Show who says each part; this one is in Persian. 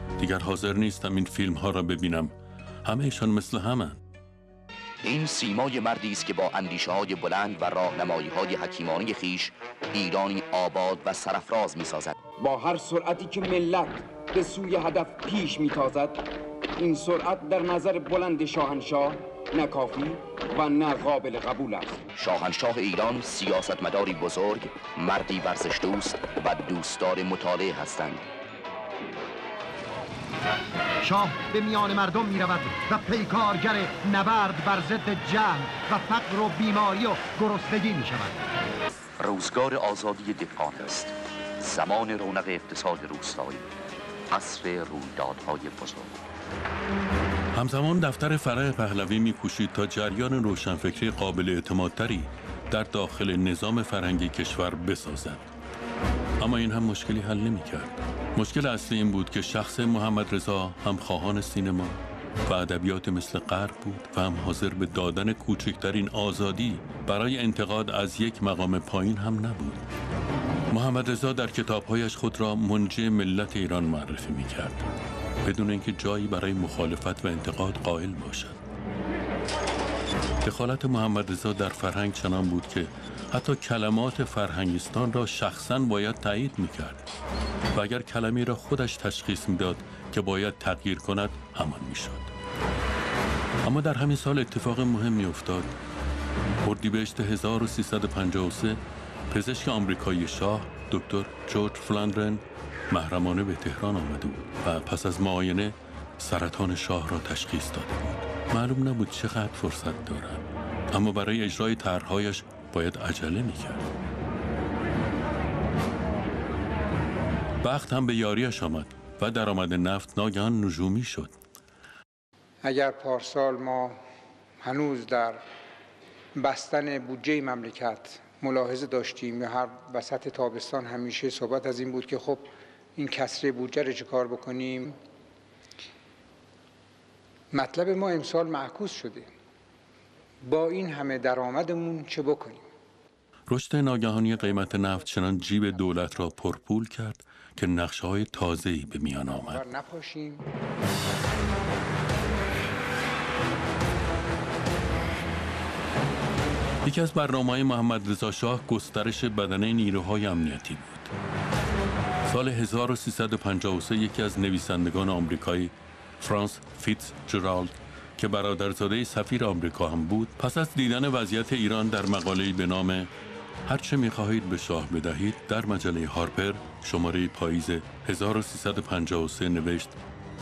Speaker 1: دیگر حاضر نیستم این فیلم ها را ببینم. همهشان مثل همند.
Speaker 2: این سیمای مردی است که با اندیشه های بلند و راهنمایی های حکیمانه خیش ایرانی آباد و سرفراز می سازد
Speaker 3: با هر سرعتی که ملت به سوی هدف پیش میتازد این سرعت در نظر بلند شاهنشاه نه کافی و نه قابل قبول است.
Speaker 2: شاهنشاه ایران سیاستمداری بزرگ مردی ورزش دوست و دوستدار مطالعه هستند.
Speaker 4: شاه به میان مردم می رود و پیکارگر نبرد بر ضد جهل و فقر و بیماری و گرسنگی می شود
Speaker 2: روزگار آزادی دهقان است. زمان رونق اقتصاد روستایی عصر رویدادهای بزرگ.
Speaker 1: همزمان دفتر فرع پهلوی میکوشید تا جریان روشنفکری قابل اعتمادتری در داخل نظام فرهنگی کشور بسازد. اما این هم مشکلی حل نمی‌کرد. مشکل اصلی این بود که شخص محمد رضا هم خواهان سینما و ادبیات مثل غرب بود و هم حاضر به دادن کوچکترین آزادی برای انتقاد از یک مقام پایین هم نبود. محمد رضا در کتابهایش خود را منجی ملت ایران معرفی می کرد بدون اینکه جایی برای مخالفت و انتقاد قائل باشد. دخالت محمد رضا در فرهنگ چنان بود که حتی کلمات فرهنگستان را شخصا باید تایید می کرد و اگر کلمی را خودش تشخیص می‌داد که باید تغییر کند همان می‌شد. اما در همین سال اتفاق مهمی افتاد اردیبهشت 1353 پزشک آمریکایی شاه دکتر جورج فلاندرن محرمانه به تهران آمده بود و پس از معاینه سرطان شاه را تشخیص داده بود. معلوم نبود چقدر فرصت دارد اما برای اجرای طرحهایش باید عجله می‌کرد. بخت هم به یاریش آمد و درآمد نفت ناگهان نجومی شد.
Speaker 5: اگر پارسال ما هنوز در بستن بودجه مملکت ملاحظه داشتیم یا هر وسط تابستان همیشه صحبت از این بود که خب این کسره بودجه رو چه کار بکنیم؟ مطلب ما امسال معکوس شده. با این همه درآمدمون چه بکنیم؟
Speaker 1: رشد ناگهانی قیمت نفت چنان جیب دولت را پرپول کرد که نقشه های تازه‌ای به میان آمد.
Speaker 5: نپاشیم.
Speaker 1: یکی از برنامه محمد رضا شاه گسترش بدنه نیروهای امنیتی بود. سال 1353 یکی از نویسندگان آمریکایی فرانس فیتز جرالد که برادرزاده سفیر آمریکا هم بود پس از دیدن وضعیت ایران در مقاله‌ای به نام هر چه می‌خواهید به شاه بدهید در مجله هارپر شماره پاییز 1353 نوشت